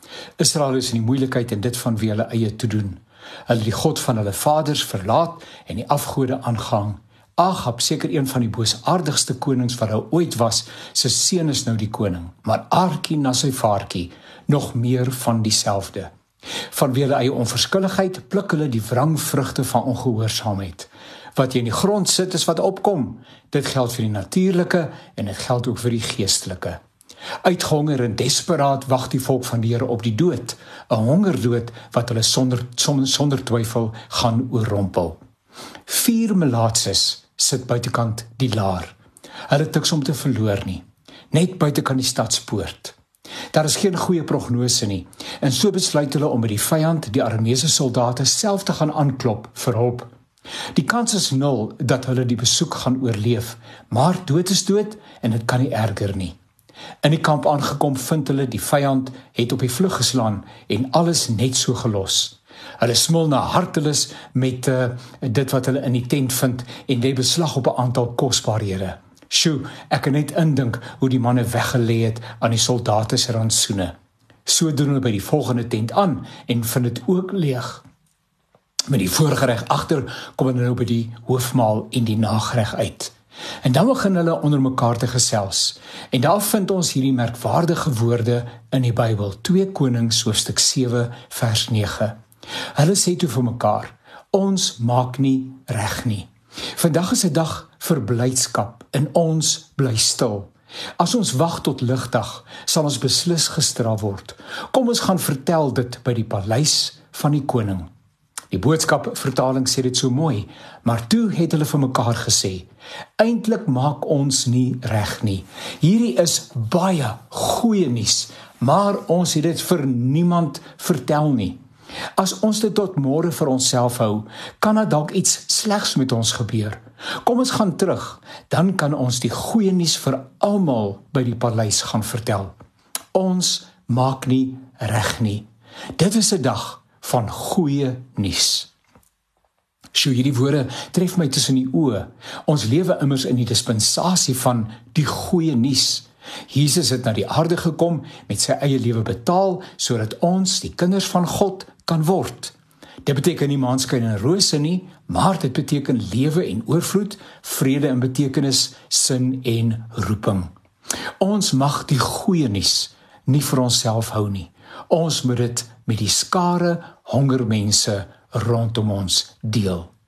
Israel is in die moeilikheid en dit van wie hulle eie te doen. Hulle die God van hulle vaders verlaat en die afgode aangang. Ahab, seker een van die boosaardigste konings wat daar ooit was, se seun is nou die koning, maar Arkie na sy vaartjie, nog meer van dieselfde. Vanweë hulle eie onverskilligheid pluk hulle die wrangvrugte van ongehoorsaamheid wat jy in die grond sit is wat opkom. Dit geld vir die natuurlike en dit geld ook vir die geestelike. Uitgehonger en desperaat wag die volk van die Here op die dood, 'n hongerdood wat hulle sonder sonder twyfel gaan oorrompel. Vier melaatses sit buitekant die laar. Hulle het niks om te verloor nie, net buitekant die stadspoort. Daar is geen goeie prognose nie. En so besluit hulle om by die vyand, die Arameese soldate self te gaan aanklop vir hulp. Die kans is nul dat hulle die besoek gaan oorleef, maar dood is dood en dit kan nie erger nie. In die kamp aangekom vind hulle die vyand het op die vlug geslaan en alles net so gelos. Hulle smil na hartelus met uh, dit wat hulle in die tent vind en lê beslag op 'n aantal kosbarehede. Sjoe, ek kan net indink hoe die manne weggelê het aan die soldate se rantsoene. So doen hulle by die volgende tent aan en vind dit ook leeg met die voorgereg agter kom hulle nou by die hoofmaal en die nagereg uit. En dan begin hulle onder mekaar te gesels. En daar vind ons hierdie merkwaardige woorde in die Bybel, 2 Konings hoofstuk 7 vers 9. Hulle sê toe vir mekaar: Ons maak nie reg nie. Vandag is 'n dag vir blydskap en ons bly stil. As ons wag tot ligdag, sal ons beslis gestraf word. Kom ons gaan vertel dit by die paleis van die koning. Die boodskap vertaling sê dit so mooi, maar toe het hulle vir mekaar gesê: "Eintlik maak ons nie reg nie. Hierdie is baie goeie nuus, maar ons het dit vir niemand vertel nie. As ons dit tot môre vir onsself hou, kan dit dalk iets slegs met ons gebeur. Kom ons gaan terug, dan kan ons die goeie nuus vir almal by die paleis gaan vertel. Ons maak nie reg nie. Dit is 'n dag van goeie nuus. Sjoe, hierdie woorde tref my tussen die oë. Ons lewe immers in die dispensasie van die goeie nuus. Jesus het na die aarde gekom met sy eie lewe betaal sodat ons die kinders van God kan word. Dit beteken nie maanskyn en rose nie, maar dit beteken lewe en oorvloed, vrede en betekenis, sin en roeping. Ons mag die goeie nuus nie vir onsself hou nie. Ons moet dit met die skare hongermense rondom ons deel.